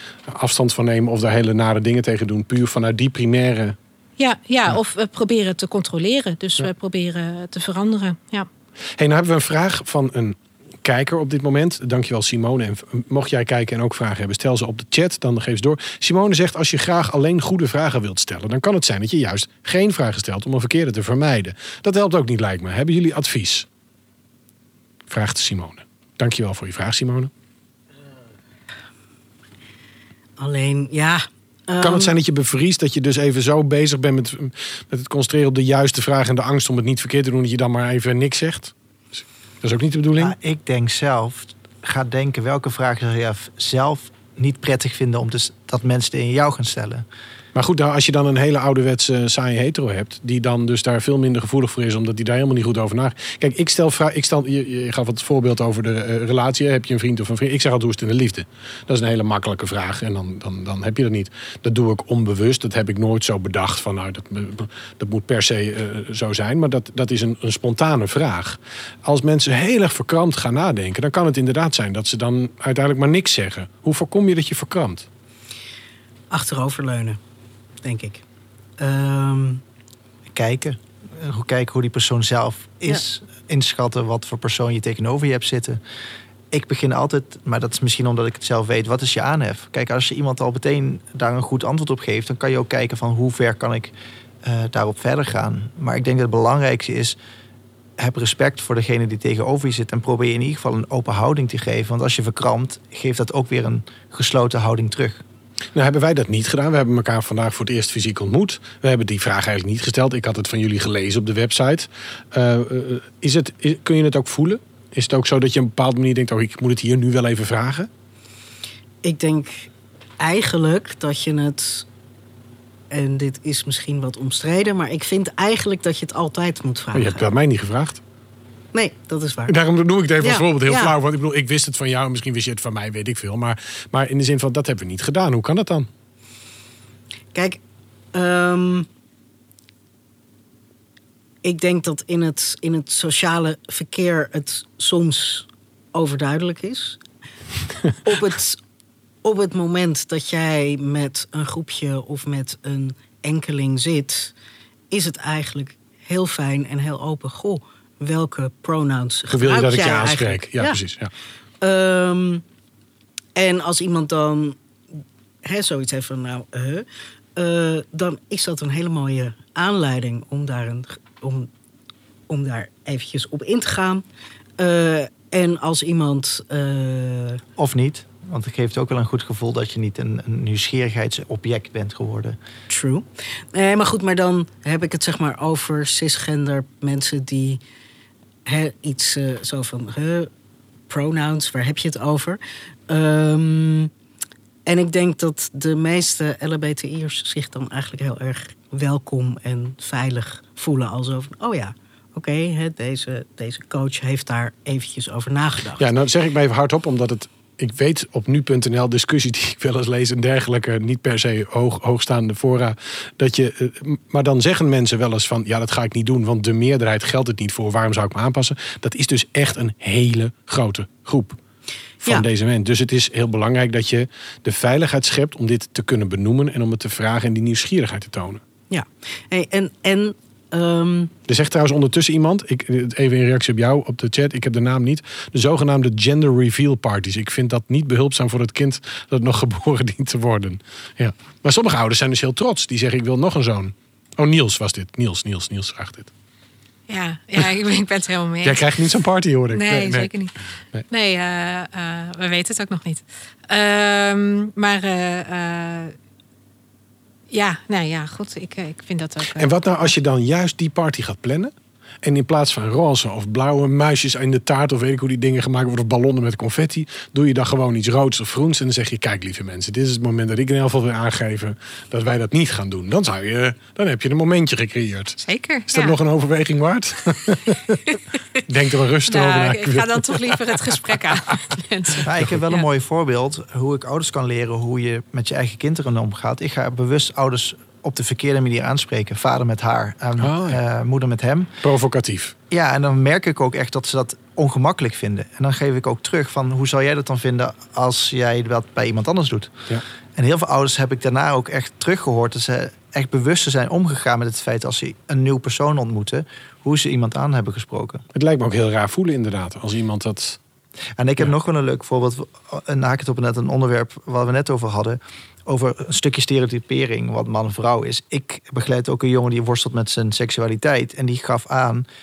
eh, afstand van nemen of daar hele nare dingen tegen doen. Puur vanuit die primaire. Ja, ja, of we proberen te controleren, dus we proberen te veranderen. Ja. Hey, nou hebben we een vraag van een kijker op dit moment. Dankjewel Simone. En mocht jij kijken en ook vragen hebben, stel ze op de chat, dan geef ze door. Simone zegt, als je graag alleen goede vragen wilt stellen... dan kan het zijn dat je juist geen vragen stelt om een verkeerde te vermijden. Dat helpt ook niet, lijkt me. Hebben jullie advies? Vraagt Simone. Dankjewel voor je vraag, Simone. Alleen, ja. Kan ehm, het zijn dat je bevriest, dat je dus even zo bezig bent met, met het concentreren op de juiste vraag... en de angst om het niet verkeerd te doen, dat je dan maar even niks zegt? Dat is ook niet de bedoeling? Maar ik denk zelf, ga denken welke vragen zou je zelf niet prettig vinden om te, s- dat mensen in jou gaan stellen. Maar goed, als je dan een hele ouderwetse saaie hetero hebt... die dan dus daar veel minder gevoelig voor is... omdat die daar helemaal niet goed over na... Kijk, ik stel vraag, ik stel, je, gaf het voorbeeld over de eh, relatie. Heb je een vriend of een vriend? Ik zeg altijd, hoe is het in de liefde? Dat is een hele makkelijke vraag. En dan, dan, dan heb je dat niet. Dat doe ik onbewust. Dat heb ik nooit zo bedacht van... nou, dat, dat moet per se eh, zo zijn. Maar dat, dat is een, een spontane vraag. Als mensen heel erg verkrampt gaan nadenken... dan kan het inderdaad zijn dat ze dan uiteindelijk maar niks zeggen. Hoe voorkom je dat je verkrampt? Achteroverleunen, denk ik. Ehm, Kijken. Eh, kijken hoe die persoon zelf is. Inschatten wat voor persoon je tegenover je hebt zitten. Ik begin altijd, maar dat is misschien omdat ik het zelf weet, wat is je aanhef? Kijk, als je iemand al meteen daar een goed antwoord op geeft, dan kan je ook kijken van hoe ver kan ik eh, daarop verder gaan. Maar ik denk dat het belangrijkste is, heb respect voor degene die tegenover je zit en probeer in ieder geval een open houding te geven. Want als je verkrampt, geeft dat ook weer een gesloten houding terug. Nou hebben wij dat niet gedaan. We hebben elkaar vandaag voor het eerst fysiek ontmoet. We hebben die vraag eigenlijk niet gesteld. Ik had het van jullie gelezen op de website. Eh, eh, is het, is- kun je het ook voelen? Is het ook zo dat je op een bepaalde manier denkt... oh, ik moet het hier nu wel even vragen? ik denk eigenlijk dat je het. En dit is misschien wat omstreden, maar ik vind eigenlijk dat je het altijd moet Oh, vragen. je hebt het aan mij niet gevraagd. Nee, dat is waar. Daarom noem ik het even als Ja, voorbeeld heel ja. flauw. Want ik bedoel, ik wist het van jou. Misschien wist je het van mij, weet ik veel. Maar, maar in de zin van, dat hebben we niet gedaan. Hoe kan dat dan? Kijk, ehm, ik denk dat in het, in het sociale verkeer het soms overduidelijk is. op, het, op het moment dat jij met een groepje of met een enkeling zit, is het eigenlijk heel fijn en heel open. Goh, welke pronouns wil je dat ik gebruik je aanspreek? eigenlijk? Ja, precies. Ja. Ehm, en als iemand dan hè, zoiets heeft van, nou, eh, eh, dan is dat een hele mooie aanleiding om daar, een, om, om daar eventjes op in te gaan. Eh, en als iemand. eh, Of niet. Want het geeft ook wel een goed gevoel dat je niet een, een nieuwsgierigheidsobject bent geworden. True. Nee, maar goed, maar dan heb ik het zeg maar over cisgender mensen die iets eh, zo van pronouns, waar heb je het over? Ehm, en ik denk dat de meeste LHBTI'ers zich dan eigenlijk heel erg welkom en veilig voelen. Alsof, oh ja, oké, deze, deze coach heeft daar eventjes over nagedacht. Ja, nou zeg ik maar even hardop, omdat het. Ik weet op nu.nl discussie die ik wel eens lees en dergelijke, niet per se hoog, hoogstaande fora. Dat je, eh, maar dan zeggen mensen wel eens van ja, dat ga ik niet doen, want de meerderheid geldt het niet voor. Waarom zou ik me aanpassen? Dat is dus echt een hele grote groep van Ja. deze mensen. Dus het is heel belangrijk dat je de veiligheid schept om dit te kunnen benoemen en om het te vragen en die nieuwsgierigheid te tonen. Ja. Hey, en en ehm, Er zegt trouwens ondertussen iemand, ik, even in reactie op jou op de chat, ik heb de naam niet. De zogenaamde gender reveal parties. Ik vind dat niet behulpzaam voor het kind dat nog geboren dient te worden. Ja. Maar sommige ouders zijn dus heel trots. Die zeggen ik wil nog een zoon. Oh, Niels was dit. Niels, Niels, Niels vraagt dit. Ja, ja ik, ben, ik ben het helemaal mee. Jij krijgt niet zo'n party hoor ik. Nee, zeker niet. Nee. Nee, eh, eh, we weten het ook nog niet. Ehm, maar eh, eh, ja, nou ja, goed. Ik, eh, ik vind dat ook. eh, En wat nou als je dan juist die party gaat plannen? En in plaats van roze of blauwe muisjes in de taart... of weet ik hoe die dingen gemaakt worden... of ballonnen met confetti... doe je dan gewoon iets roods of groens... en dan zeg je, kijk lieve mensen... dit is het moment dat ik in elk geval wil aangeven... dat wij dat niet gaan doen. Dan, zou je, dan heb je een momentje gecreëerd. Zeker. Is dat ja. nog een overweging waard? Denk er wel rustig over na. Nou, ik ga dan toch liever het gesprek aan. Maar ik heb wel een Ja. mooi voorbeeld hoe ik ouders kan leren hoe je met je eigen kinderen omgaat. Ik ga bewust ouders op de verkeerde manier aanspreken. Vader met haar en Oh, ja. eh, moeder met hem. Provocatief. Ja, en dan merk ik ook echt dat ze dat ongemakkelijk vinden. En dan geef ik ook terug van hoe zou jij dat dan vinden als jij dat bij iemand anders doet. Ja. En heel veel ouders heb ik daarna ook echt teruggehoord dat ze echt bewust zijn omgegaan met het feit als ze een nieuw persoon ontmoeten, hoe ze iemand aan hebben gesproken. Het lijkt me ook heel raar voelen inderdaad. Als iemand dat... En ik heb Ja. nog wel een leuk voorbeeld. En haak het op net een onderwerp waar we net over hadden. Over een stukje stereotypering, wat man en vrouw is. Ik begeleid ook een jongen die worstelt met zijn seksualiteit. En die gaf aan: